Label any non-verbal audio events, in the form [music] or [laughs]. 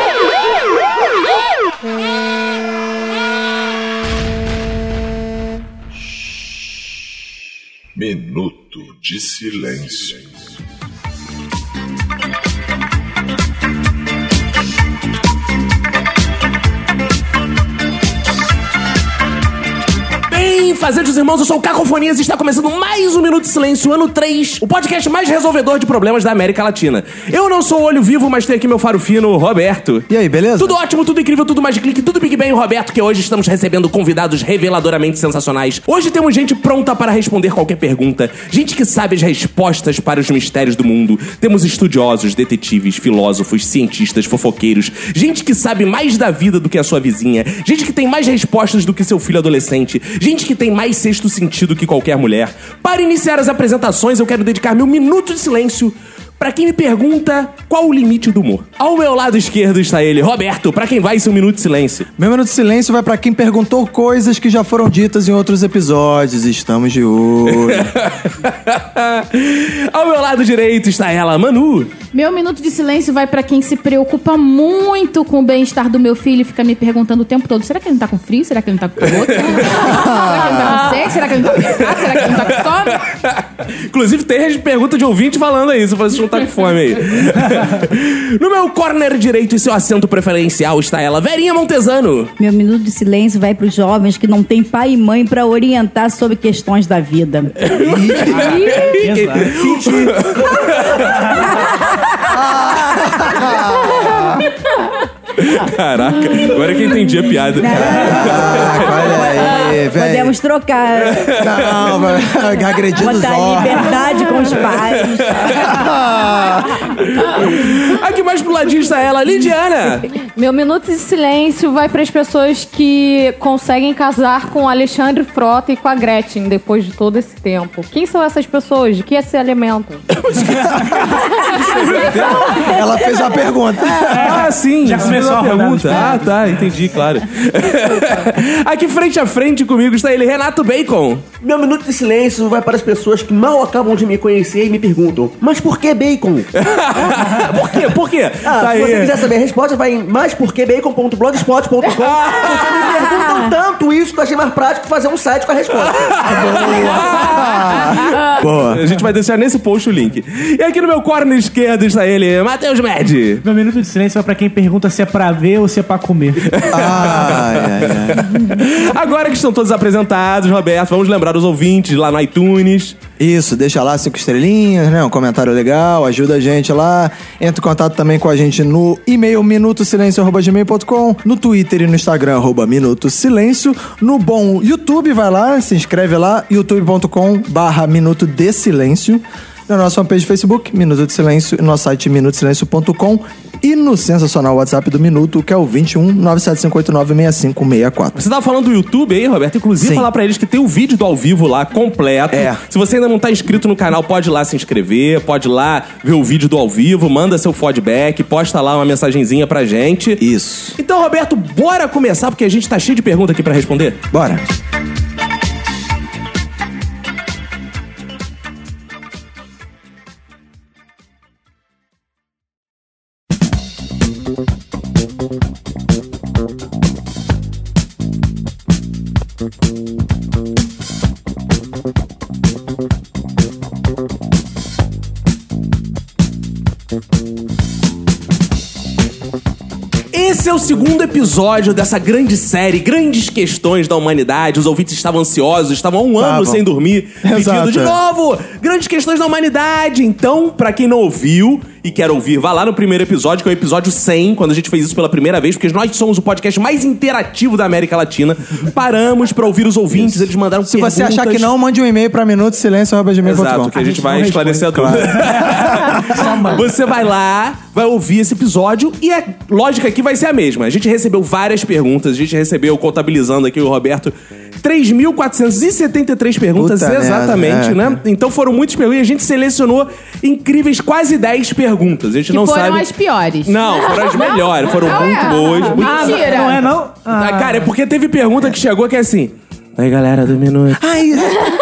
Minuto de silêncio. Bem, fazejos irmãos, eu sou o Cacofonias e está começando mais um Minuto de Silêncio, ano 3, o podcast mais resolvedor de problemas da América Latina. Eu não sou o olho vivo, mas tenho aqui meu faro fino, Roberto. E aí, beleza? Tudo ótimo, tudo incrível, tudo mais de clique, tudo Big Bang, Roberto, que hoje estamos recebendo convidados reveladoramente sensacionais. Hoje temos gente pronta para responder qualquer pergunta, gente que sabe as respostas para os mistérios do mundo. Temos estudiosos, detetives, filósofos, cientistas, fofoqueiros, gente que sabe mais da vida do que a sua vizinha, gente que tem mais respostas do que seu filho adolescente, gente que tem mais sexto sentido que qualquer mulher. Para iniciar as apresentações, eu quero dedicar meu minuto de silêncio Pra quem me pergunta qual o limite do humor. Ao meu lado esquerdo está ele, Roberto. Pra quem vai, isso é um minuto de silêncio. [laughs] Meu minuto de silêncio vai pra quem perguntou coisas que já foram ditas em outros episódios. Estamos de olho. Ah, Ao meu lado direito está ela, Manu. Meu minuto de silêncio vai pra quem se preocupa muito com o bem-estar do meu filho e fica me perguntando o tempo todo: será que ele não tá com frio? Será que ele não tá com outro? será que ele não Ah. tá com sede? Será que ele não tá com fome? Será que ele não tá com fome? Inclusive, tem pergunta de ouvinte falando aí, se vocês não tá com fome [laughs] aí. no meu corner direito e seu assento preferencial está ela, Verinha Montesano. [laughs] Meu minuto de silêncio vai para os jovens que não têm pai e mãe para orientar sobre questões da [laughs] vida. Caraca, agora que eu entendi a piada. [laughs] Olha aí, velho. Podemos trocar, É, Não, velho. agredindo os botar órgãos. liberdade com os [laughs] pais. Aqui mais pro ladinho está ela, Lidiana. Meu minuto de silêncio vai para as pessoas que conseguem casar com Alexandre Frota e com a Gretchen depois de todo esse tempo. Quem são essas pessoas? De que se alimentam? Ela fez uma pergunta. Ah, sim. Já começou a rodada de Ah, tá, entendi, [laughs] claro. Aqui frente a frente comigo está ele, Renato Bacon. Meu minuto de silêncio vai para as pessoas que mal acabam de me conhecer e me perguntam: Mas por que bacon? Por quê? Por quê? Ah, Tá se você aí. quiser saber a resposta, vai em maisporquebacon.blogspot.com. Porque me perguntam tanto isso que eu achei mais prático fazer um site com a resposta. Boa. A gente vai deixar nesse post o link. E aqui no meu corner esquerdo está ele, Matheus Med. Meu minuto de silêncio vai pra quem pergunta se é pra ver ou se é pra comer. Ah. Ai, ai, ai. [laughs] Agora que estão todos apresentados, Roberto, vamos lembrar os ouvintes lá no iTunes. Isso, deixa lá cinco estrelinhas, né? Um comentário legal, ajuda a gente lá. Entra em contato também com a gente no e-mail minutosilêncio.gmail.com, no Twitter e no Instagram, arroba minutosilêncio. No bom YouTube, vai lá, se inscreve lá, youtube.com barra minuto de silêncio. Na nossa fanpage do Facebook, Minuto de Silêncio, e no nosso site minutosilêncio.com e no sensacional WhatsApp do Minuto, que é o 21 975896564. Você tava falando do YouTube aí, Roberto. Inclusive, Sim. falar pra eles que tem o vídeo do ao vivo lá completo. É. Se você ainda não tá inscrito no canal, pode ir lá se inscrever, pode ir lá ver o vídeo do ao vivo, manda seu feedback, posta lá uma mensagenzinha pra gente. Isso. Então, Roberto, bora começar, porque a gente tá cheio de pergunta aqui pra responder. Bora. Esse é o segundo episódio dessa grande série, Grandes Questões da Humanidade. Os ouvintes estavam ansiosos, estavam há um ano Estavam. sem dormir, [laughs] pedindo Exato. é. de novo Grandes Questões da Humanidade. Então, pra quem não ouviu e quer ouvir, vá lá no primeiro episódio, que é o episódio 100, quando a gente fez isso pela primeira vez, porque nós somos o podcast mais interativo da América Latina. Paramos pra ouvir os ouvintes, eles mandaram Se você achar que perguntas. não, mande um e-mail para minutosilêncio.gmail.com. Exato, que a gente vai esclarecer a dúvida. Você vai lá, vai ouvir esse episódio e a lógica aqui vai ser a mesma. A gente recebeu várias perguntas, a gente recebeu, contabilizando aqui o Roberto, 3.473 perguntas Puta exatamente, merda, é, né? Então foram muitas perguntas e a gente selecionou incríveis quase 10 perguntas. A gente Que não foram sabe... as piores. Não, foram as melhores, foram Não muito é. boas. muito- Mentira. Não é não? Ah, Ah, cara, é porque teve pergunta que chegou que é assim. Aí, galera, do minuto. Ai,